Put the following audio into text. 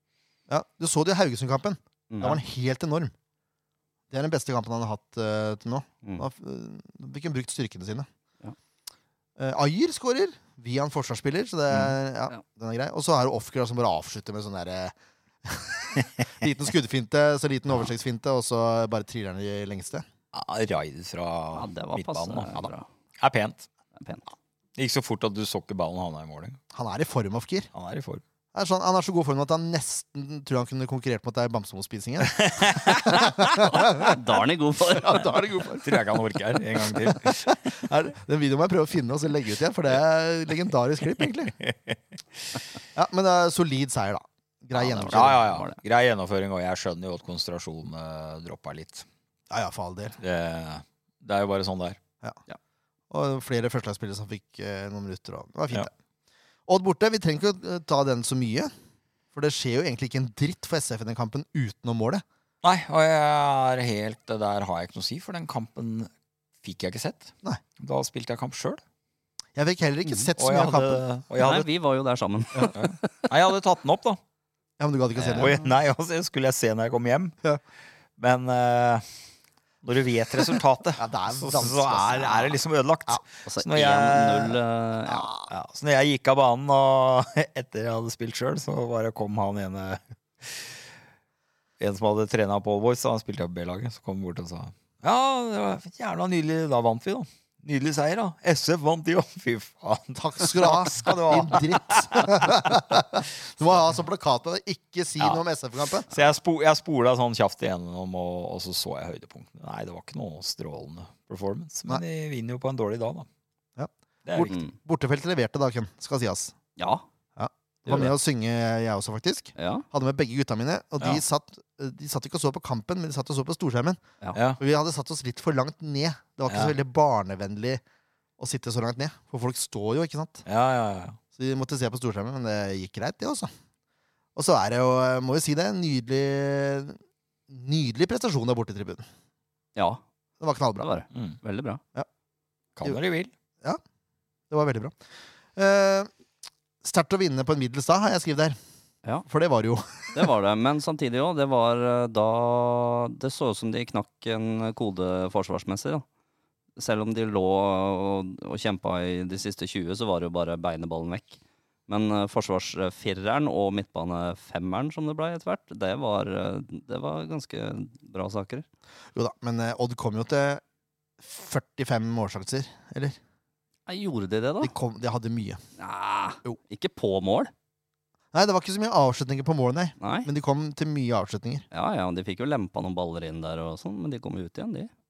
Ja, du så det i Haugesund-kampen. Mm. Da var han helt enorm. Det er den beste kampen han har hatt eh, til nå. Mm. Da eh, fikk han brukt styrkene sine. Ja. Eh, Ayer skårer via en forsvarsspiller, så det er, ja, Mm. Ja. den er grei. Og så er det Offgrad som bare avslutter med sånn derre Liten skuddfinte, så liten oversiktsfinte, og så bare triller han i lengste. ja, raid fra Ja, det var passe midtbanen. da. Ja, da. bra. Det er pent. Det er pent. Det gikk så fort at du så ikke ballen havna i mål. engang. Han er i form, Offgir. Han er i form. Sånn, han er så god form at han nesten tror han kunne konkurrert mot deg i Bamsemospisingen. Da er han i god form. Ja, da er det god form. Tror jeg ikke han orker en gang til. Er, den videoen må jeg prøve å finne og så legge ut igjen, for det er et legendarisk klipp, egentlig. Ja, Men det er solid seier, da. Grei Ja, det var Ja, gjennomføring. ja, ja. Grei gjennomføring, og jeg skjønner jo at konsentrasjonen uh, droppa litt. Ja, ja, for all del. Det, det er jo bare sånn det er. Og flere førstelagsspillere som fikk eh, noen minutter. Og det var fint, Ja. det. Odd borte, vi trenger ikke å eh, ta den så mye. For det skjer jo egentlig ikke en dritt for SF i den kampen utenom målet. Nei, og jeg er helt det Der har jeg ikke noe å si, for den kampen fikk jeg ikke sett. Nei. Da spilte jeg kamp sjøl. Mm. Jeg fikk heller ikke sett så Og, mye jeg av hadde, kampen. og jeg, Nei, hadde, vi var jo der sammen. nei, jeg hadde tatt den opp, da. Ja, men du gadd ikke å se Og det. jeg, nei, altså, det skulle jeg se når jeg kom hjem. Ja. Men eh, når du vet resultatet, Ja, det er så, vanskelig, så er, altså. er det liksom ødelagt. Ja. Altså Så når jeg- 1-0 eh, ja. Ja, så når jeg gikk av banen og etter jeg hadde spilt sjøl, så bare kom han ene En som hadde trena på Allboys, han spilte jeg på B-laget, så kom han bort og sa Ja, det var jævla nydelig. Da vant vi, da. Nydelig seier, da. SF vant, de òg. Fy faen. Takk skal du ha, skal du din ha. dritt. Du må ha sånn plakat med deg. Ikke si Ja. noe om SF-kampen. Så jeg, spo, jeg spola sånn kjapt igjennom, og, og så så jeg høydepunktene. Nei, det var ikke noe strålende performance, men de vinner jo på en dårlig dag, da. Ja. Det er viktig. Mm. Bortefeltet leverte da, Ken. Skal sies. ja. Jeg Var med å synge, jeg også, faktisk. ja. Hadde med begge gutta mine. Og de, Ja. satt, de satt ikke og så på kampen, men de satt og så på storskjermen. Ja. For vi hadde satt oss litt for langt ned. Det var ikke Ja. så veldig barnevennlig å sitte så langt ned. For folk står jo, ikke sant. Ja, ja, ja. Så vi måtte se på storskjermen, men det gikk greit, det også. Og så er det jo, må vi si det, en nydelig, nydelig prestasjon der borte i tribunen. ja. Det var knallbra. Bra var det. Mm. Veldig bra. Kan når de vil. Det var veldig bra. Eh, Sterkt å vinne på en middels da, har jeg skrevet der. Ja. For det var det jo. Det var det. Men samtidig òg, det var eh, da Det så ut som de knakk en kode forsvarsmessig, da. Selv om de lå og, og kjempa i de siste 20, så var det jo bare beineballen vekk. Men eh, forsvarsfireren og midtbanefemmeren som det ble etter hvert, det var, eh, det var ganske bra saker. Jo da, men eh, Odd kom jo til 45 målsjanser, eller? Nei, gjorde de det, da? De, kom, de hadde mye. Nei, Jo. ikke på mål. Nei, det var ikke så mye avslutninger på målet, nei. Nei. Men de kom til mye avslutninger. Ja, ja, de fikk jo lempa noen baller inn der og sånn, men de kom jo ut igjen, de.